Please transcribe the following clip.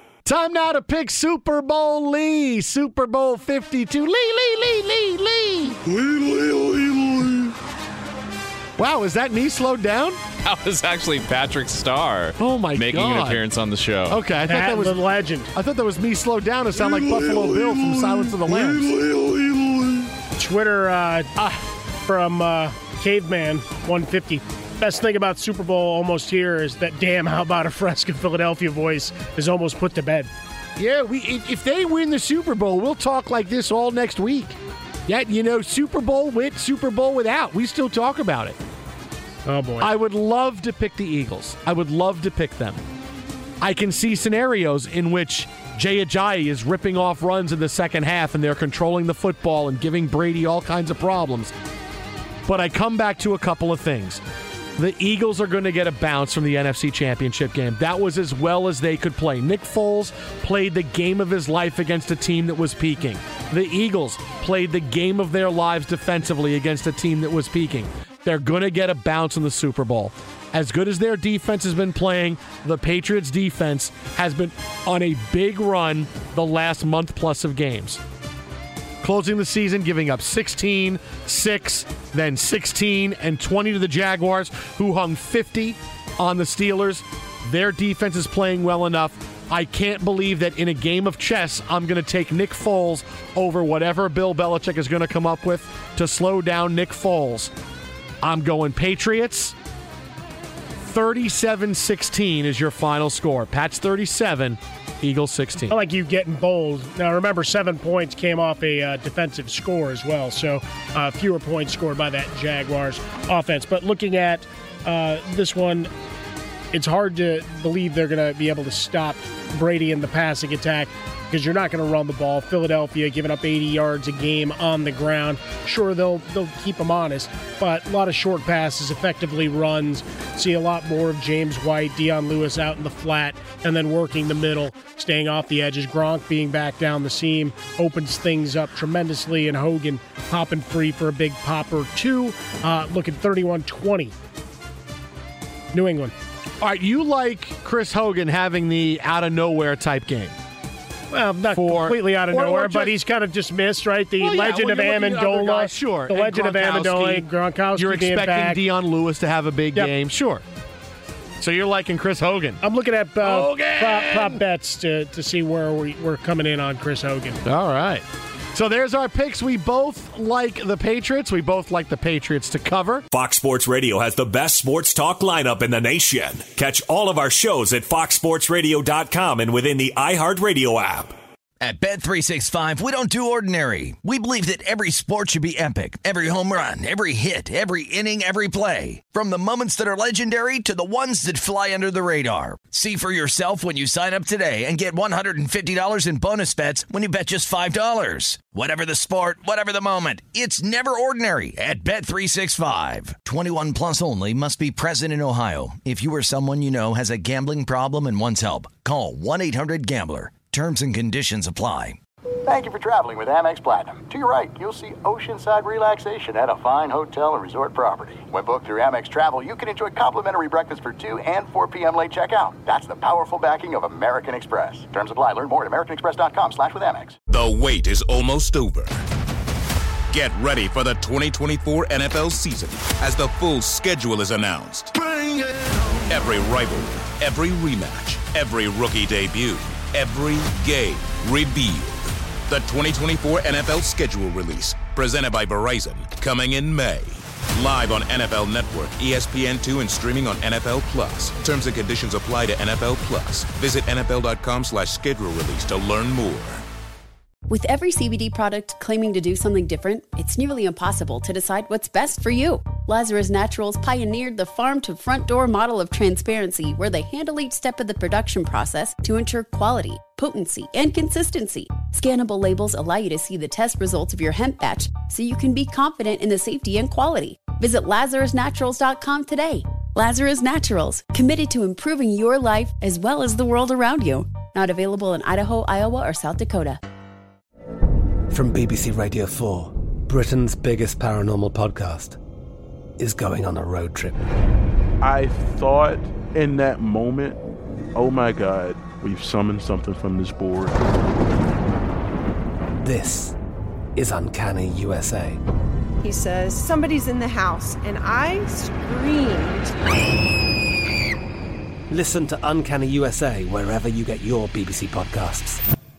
Time now to pick Super Bowl Lee. Super Bowl 52. Lee, Lee, Lee, Lee, Lee. Lee, Lee, Lee, Lee. Wow, is that me slowed down? That was actually Patrick Starr. Oh, my making an appearance on the show. Okay, I thought That, that was the legend. I thought that was me slowed down to sound like Buffalo Bill from Silence of the Lambs. Twitter uh, from uh, Caveman 150. Best thing about Super Bowl almost here is that damn how about a Fresca Philadelphia voice is almost put to bed. Yeah, we if, if they win the Super Bowl, we'll talk like this all next week. Yeah, you know, Super Bowl with, Super Bowl without. We still talk about it. Oh boy. I would love to pick the Eagles. I would love to pick them. I can see scenarios in which Jay Ajayi is ripping off runs in the second half and they're controlling the football and giving Brady all kinds of problems. But I come back to a couple of things. The Eagles are going to get a bounce from the NFC Championship game. That was as well as they could play. Nick Foles played the game of his life against a team that was peaking. The Eagles played the game of their lives defensively against a team that was peaking. They're going to get a bounce in the Super Bowl. As good as their defense has been playing, the Patriots' defense has been on a big run the last month plus of games closing the season, giving up 16, 6, then 16, and 20 to the Jaguars, who hung 50 on the Steelers. Their defense is playing well enough. I can't believe that in a game of chess, I'm going to take Nick Foles over whatever Bill Belichick is going to come up with to slow down Nick Foles. I'm going Patriots. 37 16 is your final score. Pat's 37, Eagles 16. I like you getting bold. Now, remember, seven points came off a uh, defensive score as well, so uh, fewer points scored by that Jaguars offense. But looking at uh, this one, it's hard to believe they're going to be able to stop Brady in the passing attack because you're not going to run the ball. Philadelphia giving up 80 yards a game on the ground. Sure, they'll they'll keep them honest, but a lot of short passes, effectively runs. See a lot more of James White, Dion Lewis out in the flat, and then working the middle, staying off the edges. Gronk being back down the seam opens things up tremendously, and Hogan popping free for a big popper two. Uh, looking 31-20. New England. All right, you like Chris Hogan having the out of nowhere type game. Well, not For- completely out of or- or nowhere, just- but he's kind of dismissed, right? The Well, yeah, legend well, of you're looking at other Amendola, guys, sure. The and legend of. Amendola, Gronkowski You're expecting. Dion Lewis to have a big Yep. game, sure. So you're liking Chris Hogan. I'm looking at uh, prop, prop bets to, to see where we, we're coming in on Chris Hogan. All right. So there's our picks. We both like the Patriots. We both like the Patriots to cover. Fox Sports Radio has the best sports talk lineup in the nation. Catch all of our shows at foxsportsradio.com and within the iHeartRadio app. At Bet365, we don't do ordinary. We believe that every sport should be epic. Every home run, every hit, every inning, every play. From the moments that are legendary to the ones that fly under the radar. See for yourself when you sign up today and get $150 in bonus bets when you bet just $5. Whatever the sport, whatever the moment, it's never ordinary at Bet365. 21 plus only must be present in Ohio. If you or someone you know has a gambling problem and wants help, call 1-800-GAMBLER. Terms and conditions apply. Thank you for traveling with Amex Platinum. To your right, you'll see oceanside relaxation at a fine hotel and resort property. When booked through Amex Travel, you can enjoy complimentary breakfast for 2 and 4 p.m. late checkout. That's the powerful backing of American Express. Terms apply. Learn more at americanexpress.com slash with Amex. The wait is almost over. Get ready for the 2024 NFL season as the full schedule is announced. Every rivalry, every rematch, every rookie debut, every game revealed. The 2024 NFL schedule release, presented by Verizon, coming in May. Live on NFL Network, E ESPN2, and streaming on NFL Plus. Terms and conditions apply to NFL Plus. Visit NFL.com slash schedule release to learn more. With every CBD product claiming to do something different, it's nearly impossible to decide what's best for you. Lazarus Naturals pioneered the farm to front door model of transparency where they handle each step of the production process to ensure quality, potency, and consistency. Scannable labels allow you to see the test results of your hemp batch so you can be confident in the safety and quality. Visit LazarusNaturals.com today. Lazarus Naturals, committed to improving your life as well as the world around you. Not available in Idaho, Iowa, or South Dakota. From BBC Radio 4, Britain's biggest paranormal podcast is going on a road trip. I thought in that moment, oh my God, we've summoned something from this board. This is Uncanny USA. He says, Somebody's in the house, and I screamed. Listen to Uncanny USA wherever you get your BBC podcasts,